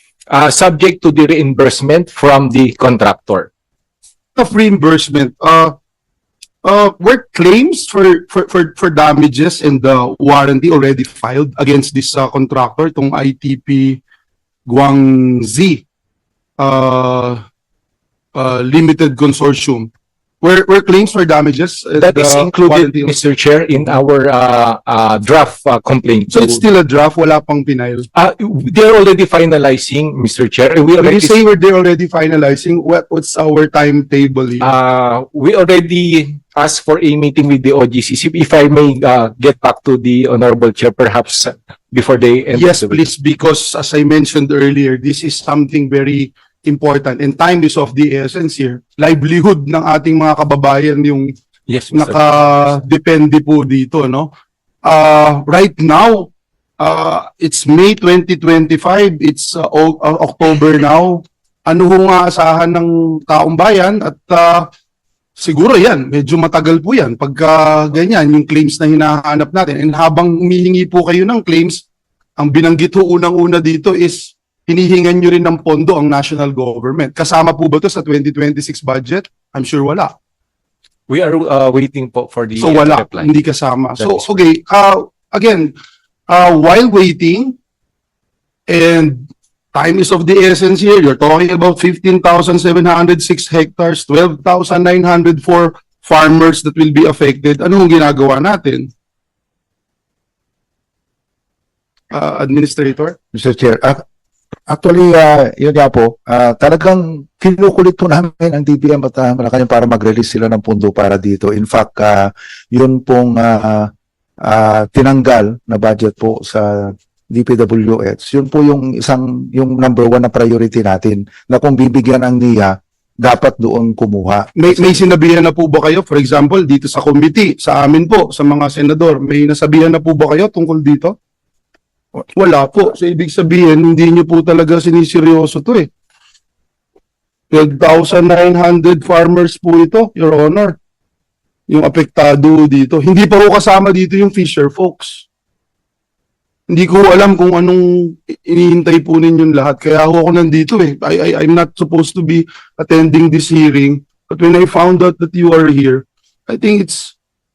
uh, subject to the reimbursement from the contractor. of reimbursement, uh, uh, were claims for, for, for, for damages and the warranty already filed against this uh, contractor, itong ITP Guangxi, uh, uh, Limited Consortium? Were, were claims for damages? uh, That is included, warranty- Mr. Chair, in our uh, uh, draft uh, complaint. So it's still a draft, wala pang pinail. Uh, they're already finalizing, Mr. Chair. We When you already, say we're they're already finalizing, what, what's our timetable here? uh, we already asked for a meeting with the OGCC. If I may uh, get back to the honorable chair, perhaps uh, before they end. Yes, the please, because as I mentioned earlier, this is something very important and time is of the essence here. Livelihood ng ating mga kababayan yung Yes, naka-depende po dito, no? Uh, right now, uh, it's May 2025, it's uh, O- uh, October now. Ano ho nga asahan ng taong bayan at uh, siguro yan, medyo matagal po yan pagka ganyan, yung claims na hinahanap natin. And habang humihingi po kayo ng claims, ang binanggit ho unang-una dito is hinihingan nyo rin ng pondo ang national government. Kasama po ba to sa 2026 budget? I'm sure wala. We are uh, waiting po for the So uh, wala, reply. hindi kasama. That So okay, uh, again, uh, while waiting and time is of the essence here, you're talking about 15,706 hectares, 12,904 farmers that will be affected. Anong ginagawa natin? Uh, Administrator? Mr. Chair, ac- actually, uh, yun nga po, ah, talagang kinukulit po namin ang DBM at uh, Malacanang para mag-release sila ng pundo para dito. In fact, ah, yun pong ah, ah, tinanggal na budget po sa DPWH. Yun po yung isang, yung number one na priority natin na kung bibigyan ang NIA, dapat doon kumuha. May, may sinabihan na po ba kayo, for example, dito sa committee, sa amin po, sa mga senador, may nasabihan na po ba kayo tungkol dito? Wala po. So, ibig sabihin, hindi nyo po talaga siniseryoso to eh. 12,900 farmers po ito, Your Honor. Yung apektado dito. Hindi pa po kasama dito yung fisher folks. Hindi ko alam kung anong inihintay po ninyong lahat. Kaya ako ako nandito eh. I, I, I'm not supposed to be attending this hearing. But when I found out that you are here, I think it's